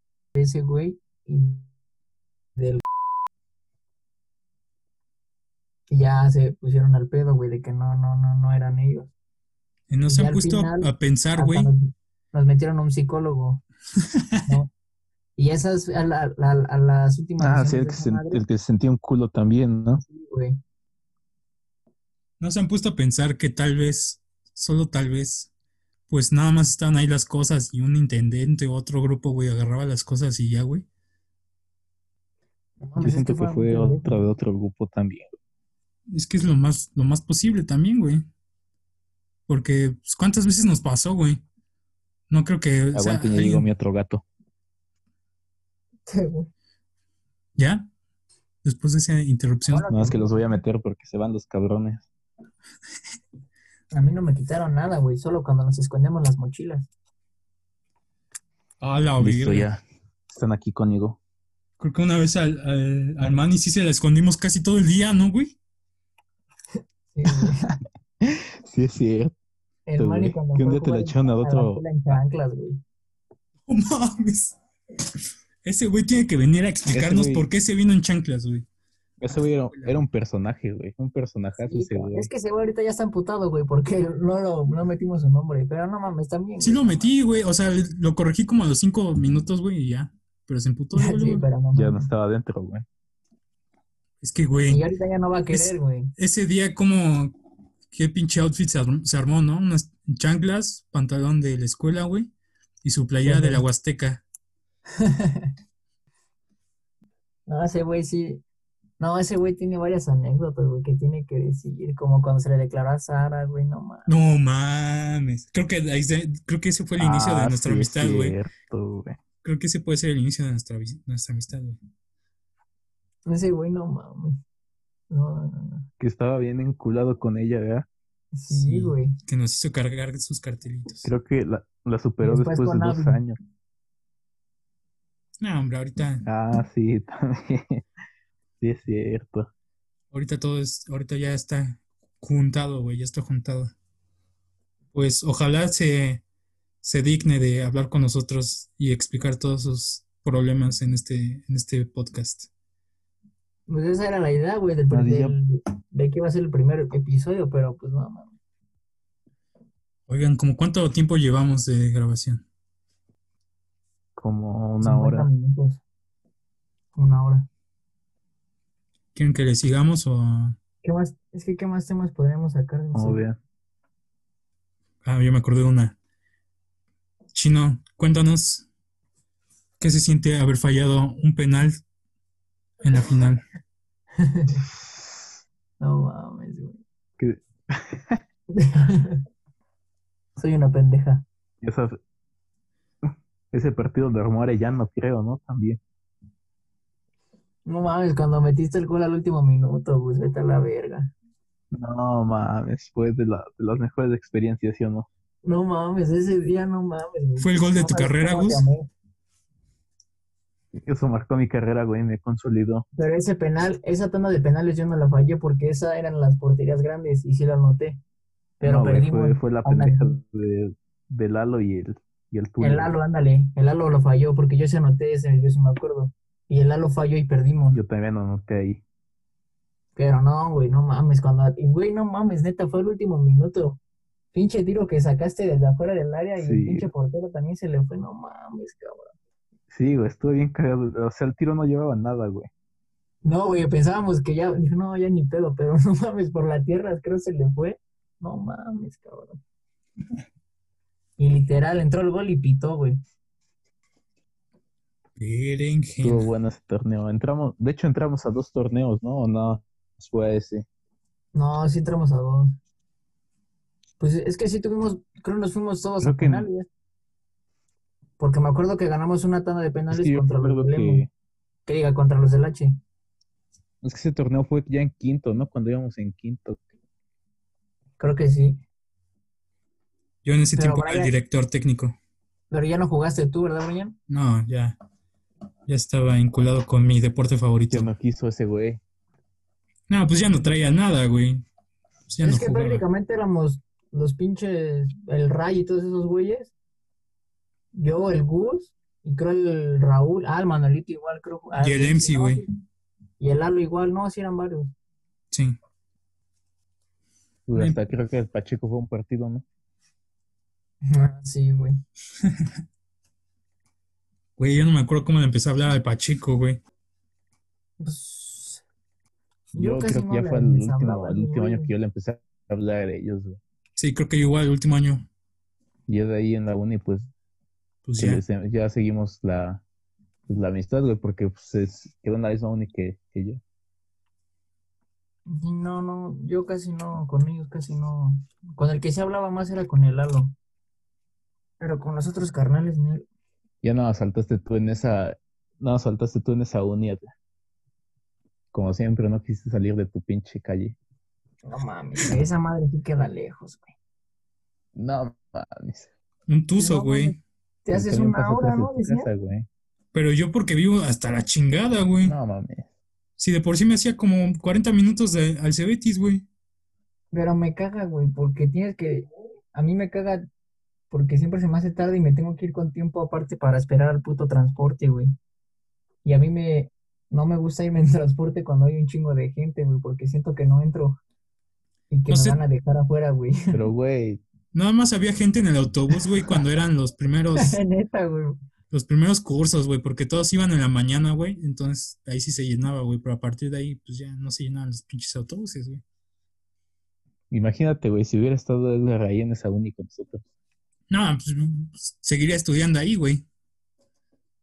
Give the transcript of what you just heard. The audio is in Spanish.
de ese güey y del y ya se pusieron al pedo, güey, de que no, no, no, no eran ellos. Y no se Y han al puesto final, a pensar, Hasta güey. Nos, nos metieron a un psicólogo. ¿no? Y esas, a, la- a- a las últimas. Ah, sí, sesiones el de que, esa se, madre, el que se sentía un culo también, ¿no? sí, güey. No se han puesto a pensar que tal vez, solo tal vez, pues nada más estaban ahí las cosas y un intendente o otro grupo, güey, agarraba las cosas y ya, güey. No mames, Yo es siento que fueron fue muchas veces. otro de otro grupo también. Es que es lo más, lo más posible también, güey. Porque, pues, ¿cuántas veces nos pasó, güey? No creo que... o sea, Aguanten, ya llegó alguien- mi otro gato. Sí, güey. ¿Ya? Después de esa interrupción. Ahora- Nada más que los voy a meter porque se van los cabrones. A mí no me quitaron nada, güey, solo cuando nos escondemos las mochilas. A la Listo, verga. ya. Están aquí conmigo. Creo que una vez al, al, al Manny sí se la escondimos casi todo el día, ¿no, güey? Sí, güey. Sí, es cierto. El Manny Este, güey. cuando Que un fue día te la jugar echaron a la otro. basura en chanclas, güey. No mames. Ese güey tiene que venir a explicarnos güey- por qué se vino en chanclas, güey. Ese güey era, era un personaje, güey. Un personaje Sí, ese güey. es que ese güey ahorita ya está amputado, güey, porque no, lo- no metimos su nombre. Pero no mames, también. Sí güey. lo metí, güey. O sea, lo corregí como a los cinco minutos, güey, y ya. Pero se emputó. luego, Sí, luego. pero no Ya no mames. estaba adentro, güey. Es que, Y güey, ahorita ya no va a querer, güey. ese día como... Qué pinche outfit se arm- se armó, ¿no? Unas chanclas, pantalón de la escuela, güey. Y su playera de la Huasteca. No, ese güey sí. No, ese güey tiene varias anécdotas, güey, que tiene que decir. Como cuando se le declaró a Sara, güey, no mames. No mames. Creo que, ahí se- creo que ese fue el inicio Ah, de nuestra sí, es amistad, güey. cierto, güey. Creo que ese puede ser el inicio de nuestra, vi- nuestra amistad, güey. Ese güey, no mames. No, no, no, no. Que estaba bien enculado con ella, ¿verdad? Sí. Sí, güey. Que nos hizo cargar sus cartelitos. Creo que la, la superó Después después, con de dos Abby. años. No, hombre, ahorita, Ah, sí, también. Sí, es cierto. ahorita todo es, ahorita ya está juntado, güey, ya está juntado. Pues ojalá se, se digne de hablar con nosotros y explicar todos sus problemas en este, en este podcast. Pues esa era la idea, güey, del, pr- Nadie ya- del- de que iba a ser el primer episodio, pero pues no mames. Oigan, ¿cómo cuánto tiempo llevamos de grabación? Como una 50 hora. minutos. Una hora. ¿Quieren que le sigamos o ¿Qué más? Es que, ¿qué más temas podríamos sacar? de Como ese- vean. Ah, yo me acordé de una. Chino, cuéntanos qué se siente haber fallado un penal en la final. No mames, güey. ¿Qué? Soy una pendeja. Esas- ese partido de armó Arellano, creo, ¿no? También. No mames, cuando metiste el gol al último minuto, pues vete a la verga. No mames, fue de, la- de las mejores experiencias, ¿sí o no? No mames, ese día no mames, güey. ¿Fue el gol de No tu sabes carrera, cómo te Gus? amé. Eso marcó mi carrera, güey, me consolidó. Pero ese penal, esa tanda de penales yo no la fallé porque esa eran las porterías grandes y sí la anoté. Pero No, güey, perdimos. fue, fue la Aún pendeja así. de, de Lalo y el, y el tuyo. El Lalo, ándale. El Lalo lo falló porque yo se anoté ese, yo sí me acuerdo. Y el Lalo falló y perdimos. Yo también lo noté ahí. Pero no, güey, no mames, cuando, y, güey, no mames, neta, fue el último minuto. Pinche tiro que sacaste desde afuera del área y el Sí. pinche portero también se le fue, no mames, cabrón. Sí, güey, estuve bien cagado. O sea, el tiro no llevaba nada, güey. No, güey, pensábamos que ya, dije, no, ya ni pedo, pero no mames, por la tierra creo se le fue. No mames, cabrón. Y literal, entró el gol y pitó, güey. Berenjena. Estuvo bueno ese torneo. Entramos, de hecho, entramos a dos torneos, ¿no? ¿O no? Fue a ese. No, sí entramos a dos. Pues es que sí tuvimos, creo nos fuimos todos Creo a que no. penales. Porque me acuerdo que ganamos una tanda de penales Es que yo contra los recuerdo del Emo. que, Que diga, contra los del H. es que ese torneo fue ya en quinto, ¿no? Cuando íbamos en quinto. Creo que sí. Yo en ese Pero tiempo era el Brian- director técnico. Pero ya no jugaste tú, ¿verdad, Brian? No, ya. Ya estaba vinculado con mi deporte favorito. Yo no quiso ese güey. No, pues ya no traía nada, güey. Pues ya es no que jugaba. prácticamente éramos los pinches, el Ray y todos esos güeyes. Yo, el Gus, y creo el Raúl, ah, el Manolito igual, creo. ah, Y el sí, MC, no, güey. sí. Y el Lalo igual, no, sí eran varios. Sí. Uy, Ay. hasta creo que el Pacheco fue un partido, ¿no? Ah, Sí, güey. Güey, yo no me acuerdo cómo le empecé a hablar al Pachico, güey. Pues, Yo, casi creo que no ya le- fue el les último, hablaba, el último güey. año que yo le empecé a hablar a ellos, güey. Sí, creo que igual el último año. Y ya de ahí en la uni, pues Pues que ya. les- ya. seguimos la, pues, la amistad, güey, porque pues, es, quedó en la misma uni que, que yo. No, no, yo casi no, con ellos casi no. Con el que se hablaba más era con el Lalo. Pero con los otros carnales, ni- Ya nada, saltaste tú en esa, nada, saltaste tú en esa uni. Atla. Como siempre, no quisiste salir de tu pinche calle. No mames, esa madre sí queda lejos, güey. No mames. Un tuzo, No, güey. mames. Te El haces camión una pasa hora, atrás de ¿no? tu Decía. casa, güey. Pero yo porque vivo hasta la chingada, güey. No mames. Si de por sí me hacía como 40 minutos de, al Cebetis, güey. Pero me caga, güey, porque tienes que. A mí me caga porque siempre se me hace tarde y me tengo que ir con tiempo aparte para esperar al puto transporte, güey. Y a mí me. No me gusta irme en transporte cuando hay un chingo de gente, güey, porque siento que no entro y que me No sé. van a dejar afuera, güey. Pero, güey, Nada más había gente en el autobús, güey, cuando eran los primeros, Neta, güey. los primeros cursos, güey, porque todos iban en la mañana, güey. Entonces ahí sí se llenaba, güey. Pero a partir de ahí, pues ya no se llenaban los pinches autobuses, güey. imagínate, güey, si hubiera estado Edgar ahí en esa uni con nosotros. No, pues seguiría estudiando ahí, güey.